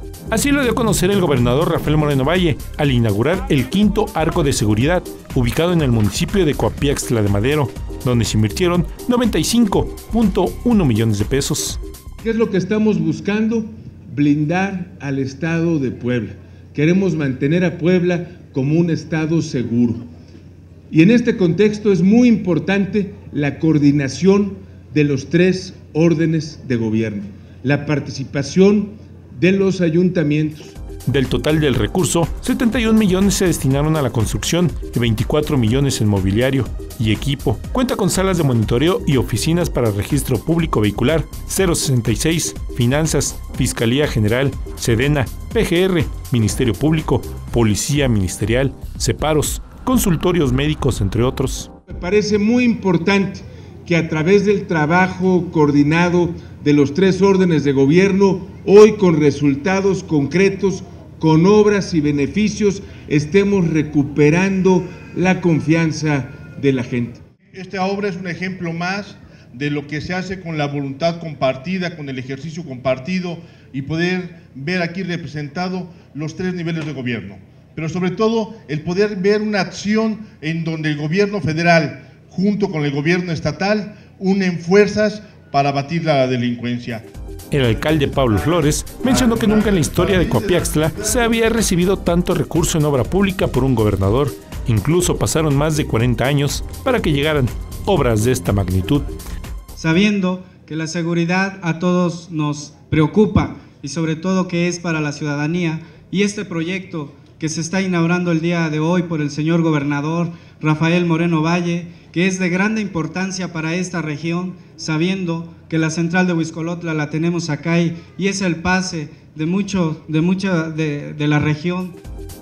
Así lo dio a conocer el gobernador Rafael Moreno Valle al inaugurar el quinto arco de seguridad, ubicado en el municipio de Coapiaxtla de Madero, donde se invirtieron 95.1 millones de pesos. ¿Qué es lo que estamos buscando? Blindar al Estado de Puebla. Queremos mantener a Puebla como un Estado seguro. Y en este contexto es muy importante la coordinación de los tres órdenes de gobierno, la participación de los ayuntamientos, del total del recurso, 71 millones se destinaron a la construcción y 24 millones en mobiliario y equipo. Cuenta con salas de monitoreo y oficinas para registro público vehicular, 066, Finanzas, Fiscalía General, Sedena, PGR, Ministerio Público, Policía Ministerial, Separos, consultorios médicos, entre otros. Me parece muy importante que a través del trabajo coordinado de los tres órdenes de gobierno, hoy con resultados concretos, con obras y beneficios estemos recuperando la confianza de la gente. Esta obra es un ejemplo más de lo que se hace con la voluntad compartida, con el ejercicio compartido y poder ver aquí representado los tres niveles de gobierno. Pero sobre todo el poder ver una acción en donde el gobierno federal junto con el gobierno estatal unen fuerzas para batir la delincuencia. El alcalde Pablo Flores mencionó que nunca en la historia de Coapiaxtla se había recibido tanto recurso en obra pública por un gobernador. Incluso pasaron más de 40 años para que llegaran obras de esta magnitud. Sabiendo que la seguridad a todos nos preocupa y sobre todo que es para la ciudadanía y este proyecto que se está inaugurando el día de hoy por el señor gobernador Rafael Moreno Valle, que es de grande importancia para esta región, sabiendo que la central de Huiscolotla la tenemos acá y, es el pase de mucho de mucha de, la región.